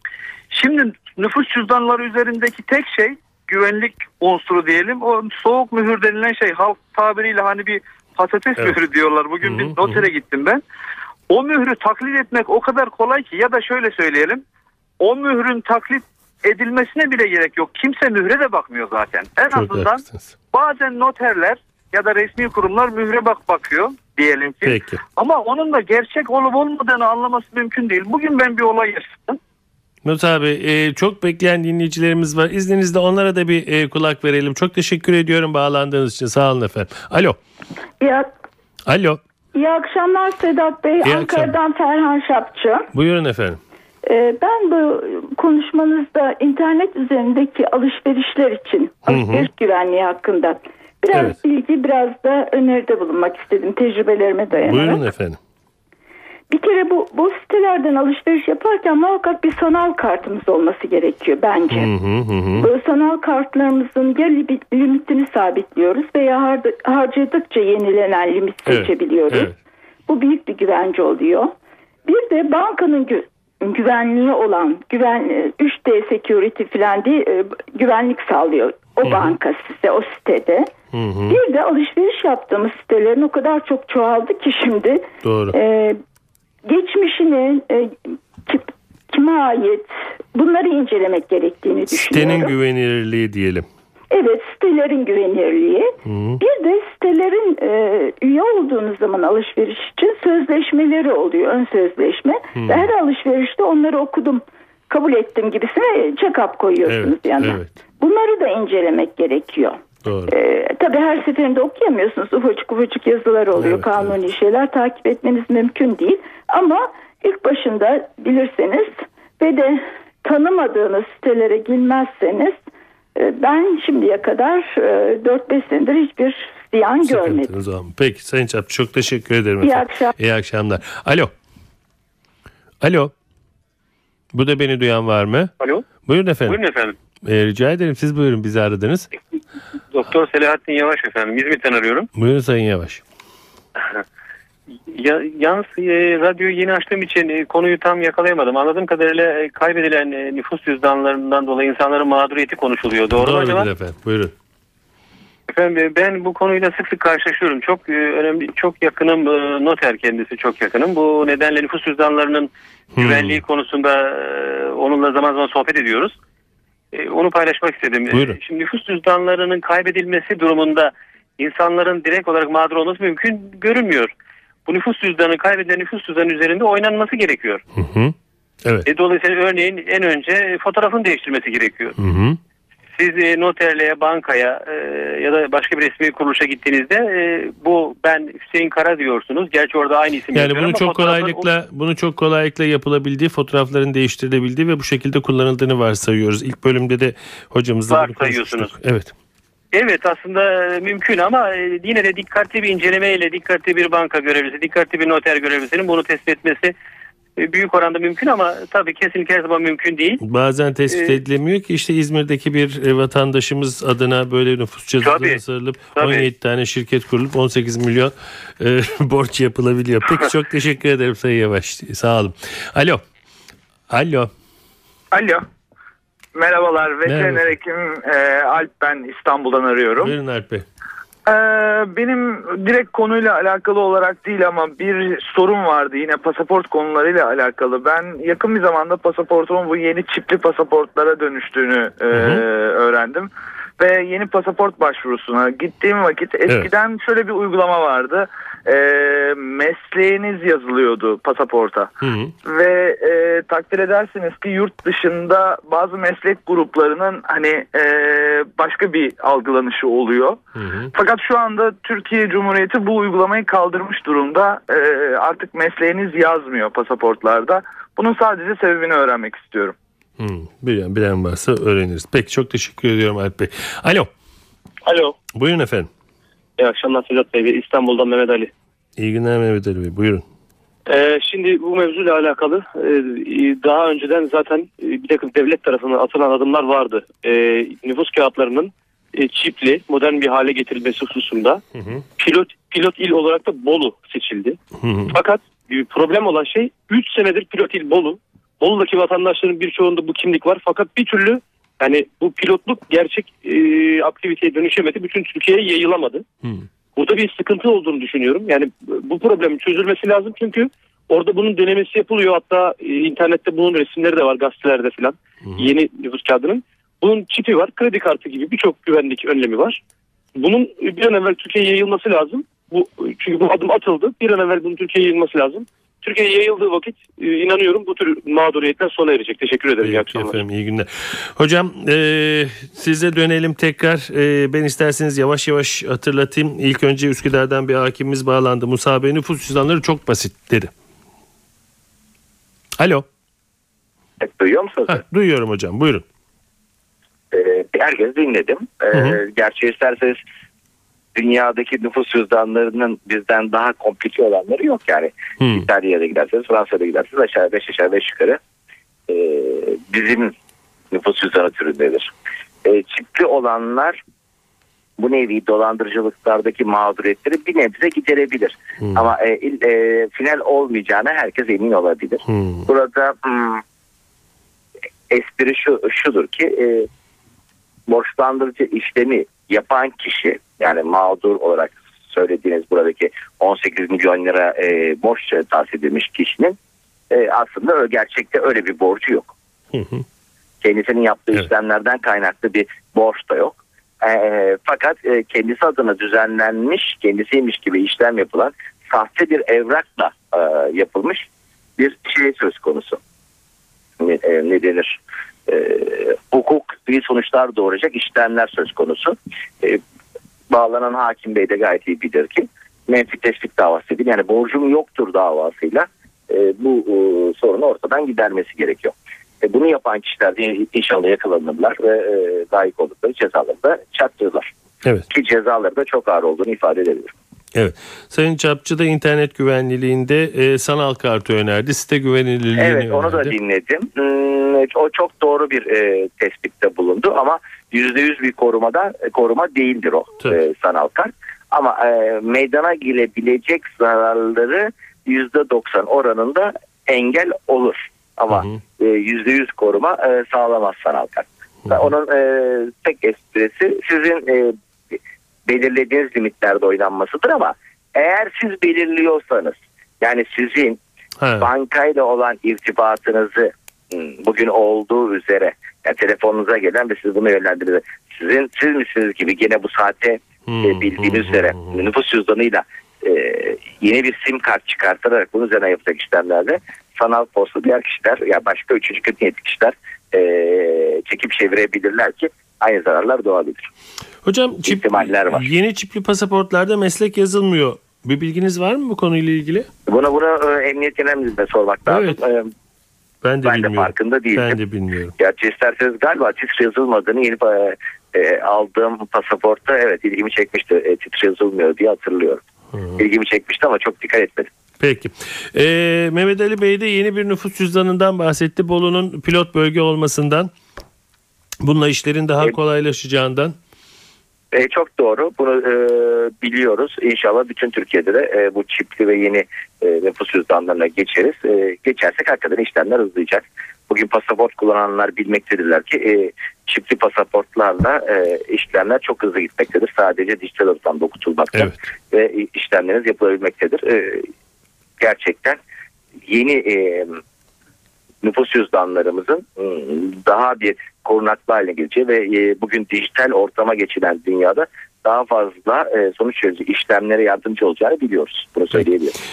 Şimdi nüfus cüzdanları üzerindeki tek şey güvenlik unsuru diyelim. O soğuk mühür denilen şey halk tabiriyle hani bir patates Evet. mührü diyorlar. Bugün Hı hı, bir notere gittim ben. O mührü taklit etmek o kadar kolay ki ya da şöyle söyleyelim. O mührün taklit edilmesine bile gerek yok. Kimse mühre de bakmıyor zaten. En Çok azından haklısınız. bazen noterler ya da resmi kurumlar mühre bak bakıyor diyelim ki. Peki. Ama onun da gerçek olup olmadığını anlaması mümkün değil. Bugün ben bir olay yaşadım. Mut abi e, çok bekleyen dinleyicilerimiz var. İzninizle onlara da bir e, kulak verelim. Çok teşekkür ediyorum bağlandığınız için. Sağ olun efendim. Alo. İyi, Alo. iyi akşamlar Sedat Bey. İyi Ankara'dan Ferhan Şapçı. Buyurun efendim. Ee, ben bu konuşmanızda internet üzerindeki alışverişler için, Hı hı. alışveriş güvenliği hakkında biraz Evet. bilgi, biraz da öneride bulunmak istedim tecrübelerime dayanarak. Buyurun efendim. Bir kere bu, bu sitelerden alışveriş yaparken muhakkak bir sanal kartımız olması gerekiyor bence. Hı hı hı. Bu sanal kartlarımızın ya li- limitini sabitliyoruz veya har- harcadıkça yenilenen limit Evet, seçebiliyoruz. evet. Bu büyük bir güvence oluyor. Bir de bankanın gü- güvenliği olan güven e, 3D security falan diye e, güvenlik sağlıyor o banka size o sitede. Hı hı. Bir de alışveriş yaptığımız sitelerin o kadar çok çoğaldı ki şimdi Doğru. e, geçmişini e, ki- kime ait bunları incelemek gerektiğini düşünüyorum. Sitenin güvenilirliği diyelim. Evet sitelerin güvenirliği. Hı. Bir de sitelerin e, üye olduğunuz zaman alışveriş için sözleşmeleri oluyor. Ön sözleşme. Ve her alışverişte onları okudum kabul ettim gibisine check-up koyuyorsunuz Evet, yanına. evet. Bunları da incelemek gerekiyor. Doğru. Ee, tabii her seferinde okuyamıyorsunuz. Ufacık ufacık yazılar oluyor. Evet, Kanuni şeyler takip etmeniz mümkün değil. Ama ilk başında bilirseniz ve de tanımadığınız sitelere girmezseniz e, ben şimdiye kadar e, 4-5 senedir hiçbir ziyan görmedim. Olmuyor. Peki Sayın Çapçı çok teşekkür ederim. İyi efendim. akşam. İyi akşamlar. Alo. Alo. Bu da beni duyan var mı? Alo. Buyurun efendim. Buyurun efendim. Ee, rica ederim siz buyurun bizi aradınız. Doktor Selahattin Yavaş efendim. İzmit'ten arıyorum. Buyurun Sayın Yavaş. Ya, yalnız e, radyoyu yeni açtığım için e, konuyu tam yakalayamadım. Anladığım kadarıyla e, kaybedilen e, nüfus cüzdanlarından dolayı insanların mağduriyeti konuşuluyor. Doğru, mu Doğrudur acaba? efendim. Buyurun. Efendim e, ben bu konuyla sık sık karşılaşıyorum. Çok e, önemli, çok yakınım. e, Noter kendisi çok yakınım. Bu nedenle nüfus cüzdanlarının Hmm. güvenliği konusunda onunla zaman zaman sohbet ediyoruz. Onu paylaşmak istedim. Buyurun. Şimdi nüfus cüzdanlarının kaybedilmesi durumunda insanların direkt olarak mağdur olması mümkün görünmüyor. Bu nüfus cüzdanı kaybedilen nüfus cüzdanı üzerinde oynanması gerekiyor. Hı hı. Evet. E, dolayısıyla örneğin en önce fotoğrafın değiştirmesi gerekiyor. Hı hı. Siz e, noterliğe, bankaya e, ya da başka bir resmi kuruluşa gittiğinizde e, bu ben Hüseyin Kara diyorsunuz. Gerçi orada aynı isim Yani bunu çok kolaylıkla bunu çok kolaylıkla yapılabildiği, fotoğrafların değiştirilebildiği ve bu şekilde kullanıldığını varsayıyoruz. İlk bölümde de hocamızla bunu konuşmuştuk. Evet. Evet aslında mümkün ama yine de dikkatli bir incelemeyle dikkatli bir banka görevlisi, dikkatli bir noter görevlisinin bunu tespit etmesi büyük oranda mümkün ama tabii kesinlikle her zaman mümkün değil. Bazen tespit Ee, edilemiyor ki işte İzmir'deki bir e, vatandaşımız adına böyle nüfus cüzdanı Tabii, sarılıp tabii. 17 tane şirket kurulup 18 milyon e, borç yapılabiliyor. Peki çok teşekkür ederim Sayın Yavaş. Sağ olun. Alo. Alo. Alo. Merhabalar. Veteriner Merhaba. hekim e, Alp ben İstanbul'dan arıyorum. Buyurun Alp Bey. E, benim direkt konuyla alakalı olarak değil ama bir sorun vardı yine pasaport konularıyla alakalı. Ben yakın bir zamanda pasaportumun bu yeni çipli pasaportlara dönüştüğünü e, öğrendim. Ve yeni pasaport başvurusuna gittiğim vakit eskiden şöyle bir uygulama vardı. E, mesleğiniz yazılıyordu pasaporta. Hı hı. Ve e, takdir edersiniz ki yurt dışında bazı meslek gruplarının hani e, başka bir algılanışı oluyor. Hı hı. Fakat şu anda Türkiye Cumhuriyeti bu uygulamayı kaldırmış durumda. E, artık mesleğiniz yazmıyor pasaportlarda. Bunun sadece sebebini öğrenmek istiyorum. Hı. Bilen, bilen varsa öğreniriz. Peki çok teşekkür ediyorum Alp Bey. Alo. Alo. Buyurun efendim. İyi akşamlar Sedat Bey. İstanbul'dan Mehmet Ali. İyi günler Mehmet Ali Bey. Buyurun. Ee, şimdi bu mevzuyla alakalı e, daha önceden zaten e, bir takım devlet tarafından atılan adımlar vardı. E, nüfus kağıtlarının e, çipli, modern bir hale getirilmesi hususunda Hı hı. pilot pilot il olarak da Bolu seçildi. Hı hı. Fakat bir problem olan şey 3 senedir pilot il Bolu. Bolu'daki vatandaşların birçoğunda bu kimlik var fakat bir türlü yani bu pilotluk gerçek e, aktiviteye dönüşemedi. Bütün Türkiye'ye yayılamadı. Hı. Burada bir sıkıntı olduğunu düşünüyorum. Yani bu problemin çözülmesi lazım çünkü orada bunun denemesi yapılıyor. Hatta e, internette bunun resimleri de var gazetelerde falan. Yeni nüfus kağıdının. Bunun çipi var, kredi kartı gibi birçok güvenlik önlemi var. Bunun bir an evvel Türkiye'ye yayılması lazım. Bu çünkü bu adım atıldı. Bir an evvel bunun Türkiye'ye yayılması lazım. Türkiye'ye yayıldığı vakit e, inanıyorum bu tür mağduriyetler sona erecek. Teşekkür ederim. İyi akşamlar. efendim iyi günler. Hocam e, size dönelim tekrar. E, ben isterseniz yavaş yavaş hatırlatayım. İlk önce Üsküdar'dan bir hakimimiz bağlandı. Musa Bey nüfus cüzdanları çok basit dedi. Alo. Evet, duyuyor musunuz? Heh, duyuyorum hocam buyurun. Ee, herkes dinledim. Ee, hı. Gerçi isterseniz dünyadaki nüfus cüzdanlarının bizden daha komplike olanları yok yani. Hı. İtalya'da giderseniz, Fransa'da giderseniz aşağı beş aşağı beş yukarı e, bizim nüfus cüzdanı türündedir. E, çipli olanlar bu nevi dolandırıcılıklardaki mağduriyetleri bir nebze giderebilir. Ama e, e, final olmayacağına herkes emin olabilir. Hı. Burada hmm, espri şu şudur ki e, borçlandırıcı işlemi yapan kişi yani mağdur olarak söylediğiniz buradaki 18 milyon lira e, borç tahsis edilmiş kişinin e, aslında gerçekte öyle bir borcu yok. Hı hı. Kendisinin yaptığı Evet. işlemlerden kaynaklı bir borç da yok. E, fakat e, kendisi adına düzenlenmiş, kendisiymiş gibi işlem yapılan sahte bir evrakla e, yapılmış bir şey söz konusu. Ne, e, ne denir? E, hukuki sonuçlar doğuracak işlemler söz konusu. E, bağlanan hakim bey de gayet iyi bilir ki menfi teşvik davası değil yani borcum yoktur davasıyla e, bu e, sorunu ortadan gidermesi gerekiyor. E, bunu yapan kişiler de inşallah yakalanırlar ve e, layık oldukları cezaları da çarptırırlar. Evet. Ki cezaları da çok ağır olduğunu ifade edebilirim. Evet. Sayın Çapçı da internet güvenliğinde e, sanal kartı önerdi. Site güvenilirliğini Evet onu da önerdi. dinledim. Hmm, o çok doğru bir e, tespitte bulundu ama %100 bir korumada e, koruma değildir o Tabii. e, sanal kart. Ama e, meydana gelebilecek zararları %90 oranında engel olur. Ama Hı e, %100 koruma e, sağlamaz sanal kart. Onun e, tek esprisi sizin e, belirlediğiniz limitlerde oynanmasıdır ama eğer siz belirliyorsanız yani sizin Ha. bankayla olan irtibatınızı hmm, bugün olduğu üzere yani telefonunuza gelen ve siz bunu yönlendirir. Sizin siz misiniz gibi gene bu saate Hmm, e, bildiğiniz hmm, üzere hmm. nüfus cüzdanıyla e, yeni bir sim kart çıkartarak bunun üzerine yapacak işlemlerde sanal posta diğer kişiler ya başka üçüncü kötü niyetli kişiler e, çekip çevirebilirler ki aynı zararlar doğabilir. Hocam çip, ihtimaller var. yeni çipli pasaportlarda meslek yazılmıyor. Bir bilginiz var mı bu konuyla ilgili? Bunu bunu e, emniyet genel müdürüne sormak lazım. Evet. E, Ben de Ben de bilmiyorum. farkında değildim. Ben de bilmiyorum. Gerçi isterseniz galiba titre yazılmadığını yeni e, e, aldığım pasaportta evet ilgimi çekmişti. E, titre yazılmıyor diye hatırlıyorum. İlgimi çekmişti ama çok dikkat etmedim. Peki. Ee, Mehmet Ali Bey de yeni bir nüfus cüzdanından bahsetti. Bolu'nun pilot bölge olmasından. Bununla işlerin daha kolaylaşacağından. E, çok doğru. Bunu e, biliyoruz. İnşallah bütün Türkiye'de de e, bu çipli ve yeni e, nüfus cüzdanlarına geçeriz. E, geçersek hakikaten işlemler hızlayacak. Bugün pasaport kullananlar bilmektedirler ki e, çipli pasaportlarla e, işlemler çok hızlı gitmektedir. Sadece dijital ortamda okutulmakta Evet. ve işlemleriniz yapılabilmektedir. E, gerçekten yeni e, nüfus cüzdanlarımızın ım, daha bir korunaklı haline geleceği ve e, bugün dijital ortama geçilen dünyada daha fazla e, sonuç verici işlemlere yardımcı olacağını biliyoruz. Bunu söyleyebilirim.